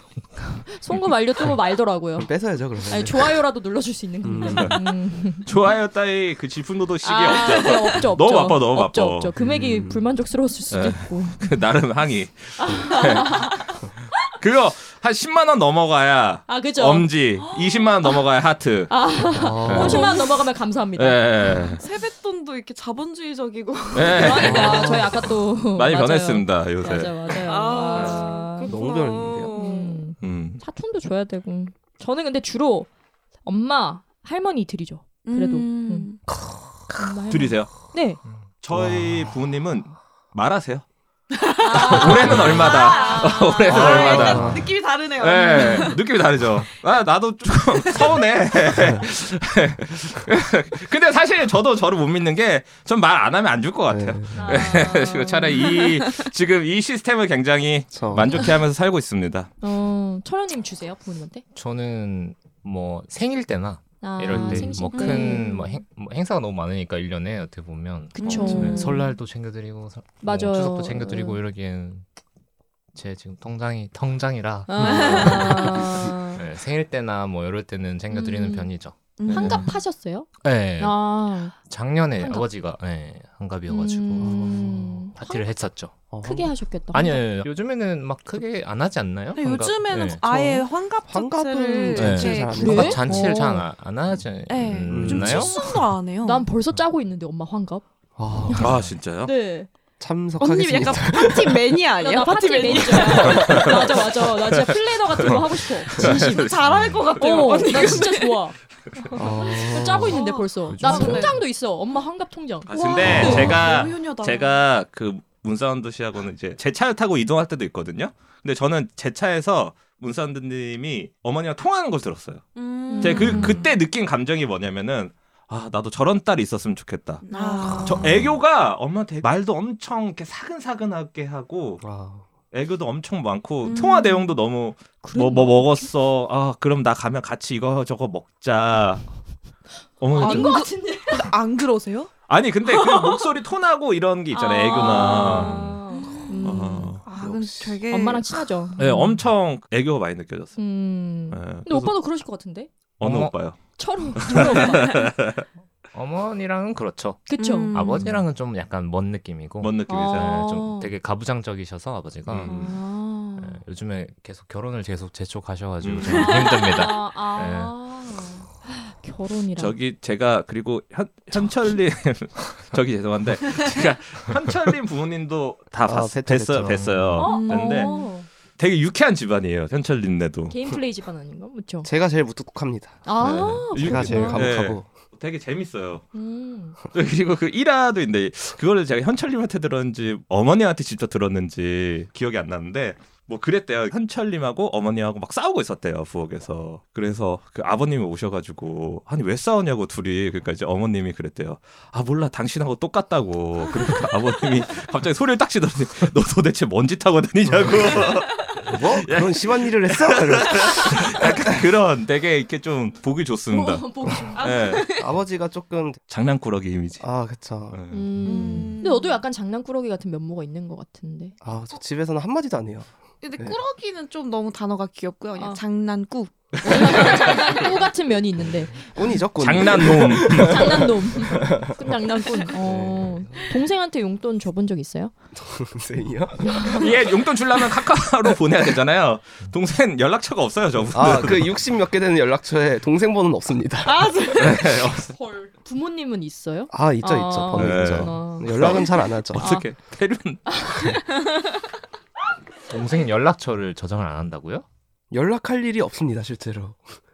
송금 완료 뜨고 말더라고요. 그럼 뺏어야죠 그러면. 아니 좋아요라도 눌러줄 수 있는 건데. 음. 좋아요 따위 그 질풍노도식이 없죠. 그래, 아, 네, 없죠, 없죠. 너무 바빠, 너무 없죠, 바빠. 없죠. 금액이 음. 불만족스러웠을 수도 네. 있고. 그 나름 항의. 네. 그거 한 10만 원 넘어가야 아 그죠. 엄지, 20만 원 넘어가야 하트. 아, 50만 원 넘어가면 감사합니다. 예, 예, 세뱃돈도 이렇게 자본주의적이고 예. 그러니까 저희 아까 또 많이 맞아요. 변했습니다 네. 요새. 맞아 맞아요. 아, 아, 너무 그렇구나. 변했는데요. 음, 음. 사촌도 줘야 되고. 저는 근데 주로 엄마 할머니 드리죠. 그래도. 음. 엄마, 할머니. 둘이세요? 네. 저희 부모님은 말하세요. 아, 올해는 얼마다. 올해는 아, 얼마다. 일단 느낌이 다르네요. 음. 예, 느낌이 다르죠. 아, 나도 조금 서운해. 근데 사실 저도 저를 못 믿는 게 전 말 안 하면 안 줄 것 같아요. 네, 그래서 차라리 이 지금 이 시스템을 굉장히 저 만족해하면서 살고 있습니다. 어, 철현님 주세요 부모님한테. 저는 뭐 생일 때나 아, 이럴 생신 때. 때뭐큰뭐 행사가 너무 많으니까 1년에 어떻게 보면 그쵸. 음. 네, 설날도 챙겨드리고 설- 뭐 맞아요. 추석도 챙겨드리고 이러기엔 제 지금 통장이 통장이라 아, 네, 생일 때나 뭐 이럴 때는 챙겨드리는 음. 편이죠. 음. 환갑하셨어요? 네, 아, 작년에 환갑. 아버지가 네, 한갑이어가지고 아, 음. 파티를 했었죠. 어, 크게 하셨겠다. 아니요, 아니요. 요즘에는 막 크게 안 하지 않나요? 근데 환갑? 요즘에는 네. 아예 환갑 환갑은 자체를 네. 이렇게 잘 기- 안 뭔가 그래? 잔치를 어. 잘 안 하지 않나요? 네. 요즘 칠순도 안 해요. 난 벌써 짜고 있는데 엄마 환갑. 아, 아, 진짜요? 네. 언니 참석하겠습니다. 약간 파티 매니아 나, 아니에요? 나 파티 매니저야. 맞아 맞아. 나 진짜 플래너 같은 거 하고 싶어. 진심. 잘할 것 같아요. 어, 언니. 나 진짜 좋아. 어. 나 짜고 있는데 벌써. 나 요즘에. 통장도 있어. 엄마 환갑 통장. 아, 근데 와, 제가 너무 효녀다. 제가 그 문사운드 씨하고는 이제 제 차를 타고 이동할 때도 있거든요. 근데 저는 제 차에서 문사운드님이 어머니랑 통화하는 걸 들었어요. 음. 제가 그 음. 그때 느낀 감정이 뭐냐면은 아 나도 저런 딸이 있었으면 좋겠다. 아. 저 어. 애교가 엄마한테 말도 엄청 이렇게 사근사근하게 하고 아, 애교도 엄청 많고 음. 통화 내용도 너무 뭐 뭐 먹었어. 아 그럼 나 가면 같이 이거 저거 먹자. 어머니 아닌 좀- 것 같은데. 안 그러세요? 아니 근데 그 목소리 톤하고 이런 게 있잖아요. 애교나. 음. 어. 아, 근데 되게 엄마랑 친하죠. 네, 엄청 애교가 많이 느껴졌어요. 음. 네, 근데 그래서 오빠도 그러실 것 같은데. 어느 어머. 오빠요? 철호. 철호 오빠. 어머니랑은 그렇죠. 그쵸. 음. 아버지랑은 좀 약간 먼 느낌이고 뭔 느낌이세요? 아. 네, 좀 되게 가부장적이셔서 아버지가 음. 아. 네, 요즘에 계속 결혼을 계속 재촉하셔가지고 음. 좀 힘듭니다. 아, 아. 네. 결혼이라. 저기 제가 그리고 현, 현철님 저기 죄송한데 제가 현철님 부모님도 다 아, 봤, 뵀죠, 뵀어요 뵀죠. 뵀어요. 어? 근데 어. 되게 유쾌한 집안이에요 현철님네도. 개인 플레이 집안 아닌가? 그렇죠. 제가 제일 무뚝뚝합니다. 아, 네. 제가 제일 네. 감옥하고. 되게 재밌어요. 음. 그리고 그 1화도 있는데 그거를 제가 현철님한테 들었는지 어머니한테 직접 들었는지 기억이 안 나는데 뭐 그랬대요. 현철님하고 어머니하고 막 싸우고 있었대요 부엌에서. 그래서 그 아버님이 오셔가지고 아니 왜 싸우냐고 둘이 그러니까 이제 어머님이 그랬대요. 아 몰라 당신하고 똑같다고. 그러니까 아버님이 갑자기 소리를 딱 치더니 너 도대체 뭔 짓 하고 다니냐고. 뭐 예. 그런 심한 일을 했어? 이러면서. 약간 그런 되게 이렇게 좀 보기 좋습니다. 어, 보기 좋아. 예. 아버지가 조금 장난꾸러기 이미지. 아 그쵸. 예. 음. 근데 너도 약간 장난꾸러기 같은 면모가 있는 것 같은데. 아저 집에서는 한 마디도 안 해요. 근데 네. 꾸러기는 좀 너무 단어가 귀엽고요. 그냥 어. 장난꾸. 장난꾸 같은 면이 있는데. 꾼이죠 꾼. 장난놈. 장난놈. 네. 장난꾼. 어. 동생한테 용돈 줘본 적 있어요? 동생이요? 얘 용돈 주려면 카카오로 보내야 되잖아요. 동생 연락처가 없어요, 저분. 아그 60 몇 개 되는 연락처에 동생 번호는 없습니다. 아, 네. 헐. 부모님은 있어요? 아 있죠 아, 있죠 번호 네. 있죠. 아. 연락은 잘 안 하죠. 어떻게? 페륜. 동생 연락처를 저장을 안 한다고요? 연락할 일이 없습니다 실제로.